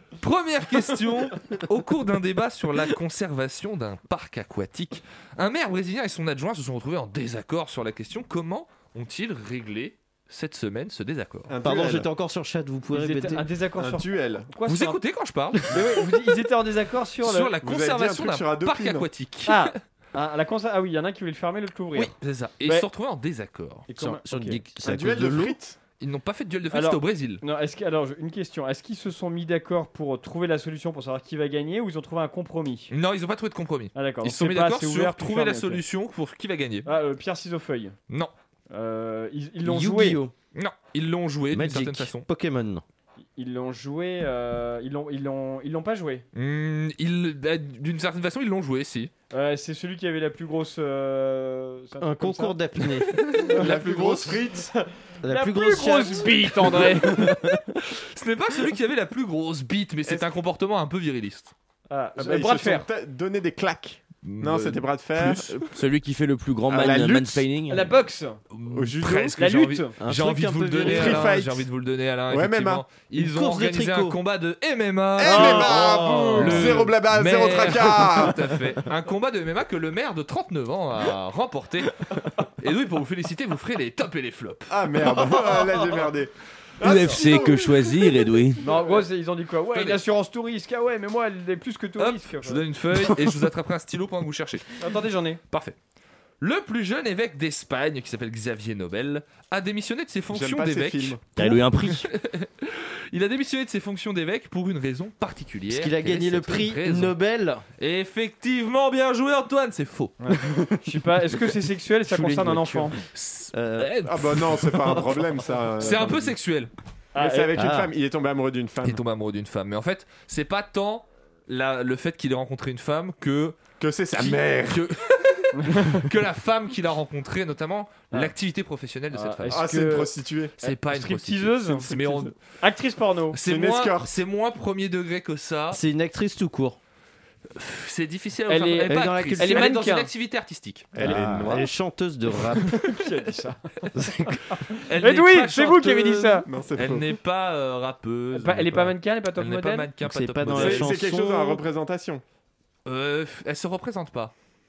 Première question. Au cours d'un débat sur la conservation d'un parc aquatique, un maire brésilien et son adjoint se sont retrouvés en désaccord sur la question comment ont-ils réglé cette semaine ce désaccord Pardon, j'étais encore sur chat, vous pouvez Ils étaient répéter. un désaccord Un sur- duel. Quoi, Vous sur un- écoutez quand je parle Mais ouais, vous- ils étaient en désaccord sur, le- Sur la Vous avez dit un conservation truc d'un sur Adopi, parc non aquatique. Ah, ah, la conser- ah oui, il y en a un qui voulait le fermer, l'autre l'ouvrir. Oui, c'est ça. Et ils Ouais. se sont retrouvés en désaccord. Et comment- Sur- sur ok. des- c'est Un à duel cause de de l'eau frites Ah, Ils n'ont pas fait de duel de frites, Alors- c'était au Brésil. Non, est-ce que- alors, j'ai une question. Est-ce qu'ils se sont mis d'accord pour trouver la solution pour savoir qui va gagner ou ils ont trouvé un compromis Non, ils n'ont pas trouvé de compromis. Ah, d'accord. Ils Donc, se sont c'est mis pas d'accord assez ouvert sur pour trouver la fermer, ok. solution pour qui va gagner. Ah, euh, Pierre Ciseaux-Feuille. Non. Euh, ils ils l'ont joué. hein, Non, ils l'ont joué d'une Magic. certaine façon. Pokémon. non. Ils l'ont joué. euh, ils l'ont, ils l'ont, ils l'ont pas joué. Hmm, ils- bah, d'une certaine façon, ils l'ont joué, si. Euh, c'est celui qui avait la plus grosse. euh, c'est Un truc comme concours ça d'apnée. La plus grosse frite. La, La plus plus grosse, grosse chatte. bite, André. Ce n'est pas celui qui avait la plus grosse bite, mais c'est un comportement un peu viriliste. Ah, bah, Ils euh, bras bah, de se fer. sont ta- Donner des claques. Non, Euh, c'était bras de fer. plus. Euh, Celui qui fait le plus grand Ah, man, la lutte. mansplaining. La boxe. Au judo. Presque, La j'ai lutte. envie- Un J'ai truc envie, de un vous peu le donner, viril. Free Alain. fight. J'ai envie de vous le donner, Alain. Ouais, effectivement. MMA. Ils Une ont course de organisé un tricot. combat de MMA. Oh. MMA, Eh ben, boum, Le zéro blabla, zéro maire- tracas. Oh, Tout à fait. Un combat de MMA que le maire de 39 ans a remporté. Et oui, pour vous féliciter, vous ferez les tops et les flops. Ah merde, Ah, là j'ai merdé. Ah, UFC, Ah, que choisir, Edoui Non, en gros, c'est- ils ont dit quoi Ouais, Attendez. une assurance tout risque. Ah ouais, mais moi, elle est plus que tout Hop, risque. je vous donne une feuille et je vous attraperai un stylo pendant que vous cherchez. Attendez, j'en ai. Parfait. Le plus jeune évêque d'Espagne, qui s'appelle Xavier Nobel, a démissionné de ses fonctions pas ces d'évêque. films. T'as lui un prix. Il a démissionné de ses fonctions d'évêque pour une raison particulière. Parce qu'il a Quelle est gagné le cette prix raison Nobel. Effectivement, bien joué Antoine, c'est faux. Je sais pas, est-ce que c'est sexuel et ça Je voulais concerne une un voiture. enfant Euh, Eh, Ah bah non, c'est pas un problème ça. C'est un peu sexuel. Mais c'est eh, avec une ah. femme, il est tombé amoureux d'une femme. Il tombe amoureux d'une femme. Mais en fait, c'est pas tant la- le fait qu'il ait rencontré une femme que. Que c'est sa qui- mère. Que, que la femme qu'il a rencontrée, notamment l'activité professionnelle de Ah, cette femme. est-ce Ah, c'est une que- prostituée. C'est pas une prostituée. Stripteaseuse hein. Mais on- Actrice porno. C'est C'est une moins, escorte. c'est moins premier degré que ça. C'est une actrice tout court. C'est difficile à Elle faire- est- pas elle est dans la actrice. culture. Elle est dans mannequin. une activité artistique. Elle Ah, est noire. elle est chanteuse de rap. Qui a dit ça Elle n'est Edoui, pas c'est vous qui avez dit chanteuse, ça Non, c'est Elle faux. n'est pas euh, rappeuse. Pas- Elle est pas mannequin, elle est pas top Elle n'est modèle. pas mannequin, Donc c'est top pas dans la modèle. C'est c'est quelque chose dans la chanson. représentation. Euh, f- elle se représente pas.